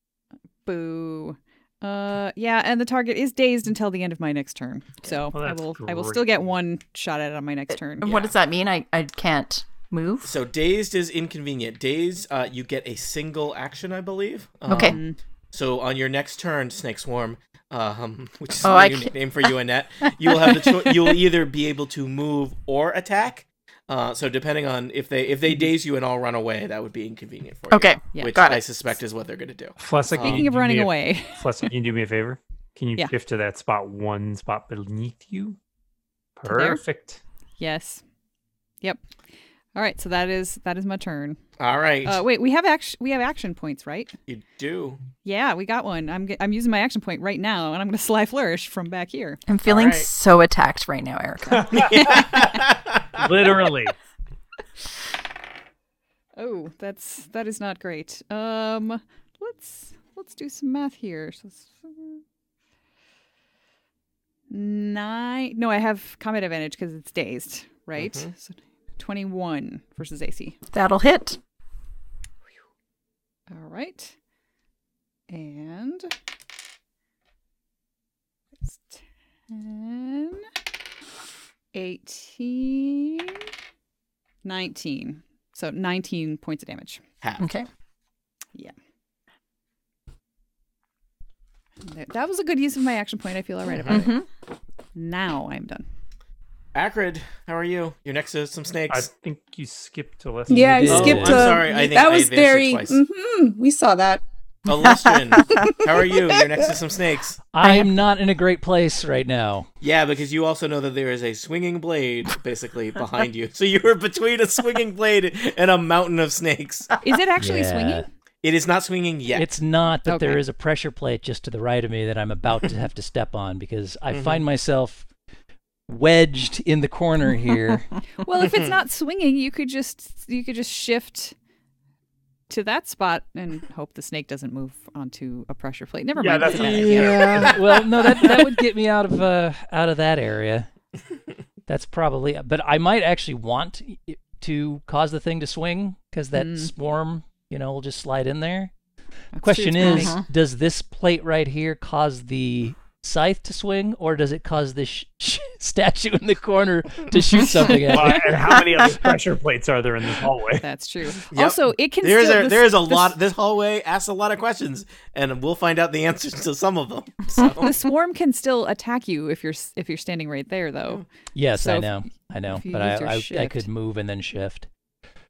Boo. Uh, yeah, and the target is dazed until the end of my next turn. So Well, I that's will. I will great. still get one shot at it on my next turn. And Uh, what does that mean? I, I can't move. so dazed is inconvenient. Dazed, uh, you get a single action, I believe. Um, Okay. Mm. Uh, So on your next turn, Snake Swarm, um, which is Oh, my I new ca- nickname for you, Annette, you will have the cho- you'll either be able to move or attack. Uh, so depending on if they if they daze you and all run away, that would be inconvenient for you. Okay. Yeah. which Got I it. suspect is what they're going to do. Flessic, Speaking Speaking of running away, Flessic, can you do me a favor? Can you Yeah. shift to that spot one spot beneath you? To there? Perfect. yes. Yep. All right. So that is that is my turn. All right, Uh, wait, we have action. We have action points, right? you do. Yeah, we got one. I'm ge- I'm using my action point right now, and I'm going to sly flourish from back here. I'm feeling Alright. so attacked right now, Erica. Literally. Oh, that's that is not great. Um, let's let's do some math here. So it's, nine. No, I have combat advantage because it's dazed, right? So twenty-one versus AC. That'll hit. All right. And it's 10, 18, 19. So 19 points of damage. Half. Okay. Yeah. Th- That was a good use of my action point. I feel all right about Mm-hmm. it. Mhm. Now I'm done. Acrid, how are you? You're next to some I snakes. think you skipped a lesson. Yeah, I You did. skipped Oh, a. I'm sorry, I think I that was advanced it very. twice. mhm, we saw that. Illustrin, how are you? You're next to some snakes. I am not in a great place right now. Yeah, because you also know that there is a swinging blade basically behind you. So you were between a swinging blade and a mountain of snakes. Is it actually Yeah. swinging? It is not swinging yet. It's not, but there Okay. is a pressure plate just to the right of me that I'm about to have to step on because I find myself wedged in the corner here. Well, if it's not swinging, you could just you could just shift to that spot and hope the snake doesn't move onto a pressure plate. Never Yeah, mind. that's it's a bad easy. idea. yeah. Well, no, that that would get me out of uh out of that area. That's probably, but I might actually want it to cause the thing to swing because that Mm. swarm, you know, will just slide in there. That's Question true. is, does this plate right here cause the scythe to swing, or does it cause this sh- sh- statue in the corner to shoot something at? me? Why- and how many other pressure plates are there in this hallway? that's true. Yep. Also, it can. there is still, a this- there is a this- lot. This hallway asks a lot of questions, and we'll find out the answers to some of them. So The swarm can still attack you if you're s- if you're standing right there, though. Yes, So I if- know, I know, if you but use your I, I I shift. could move and then shift.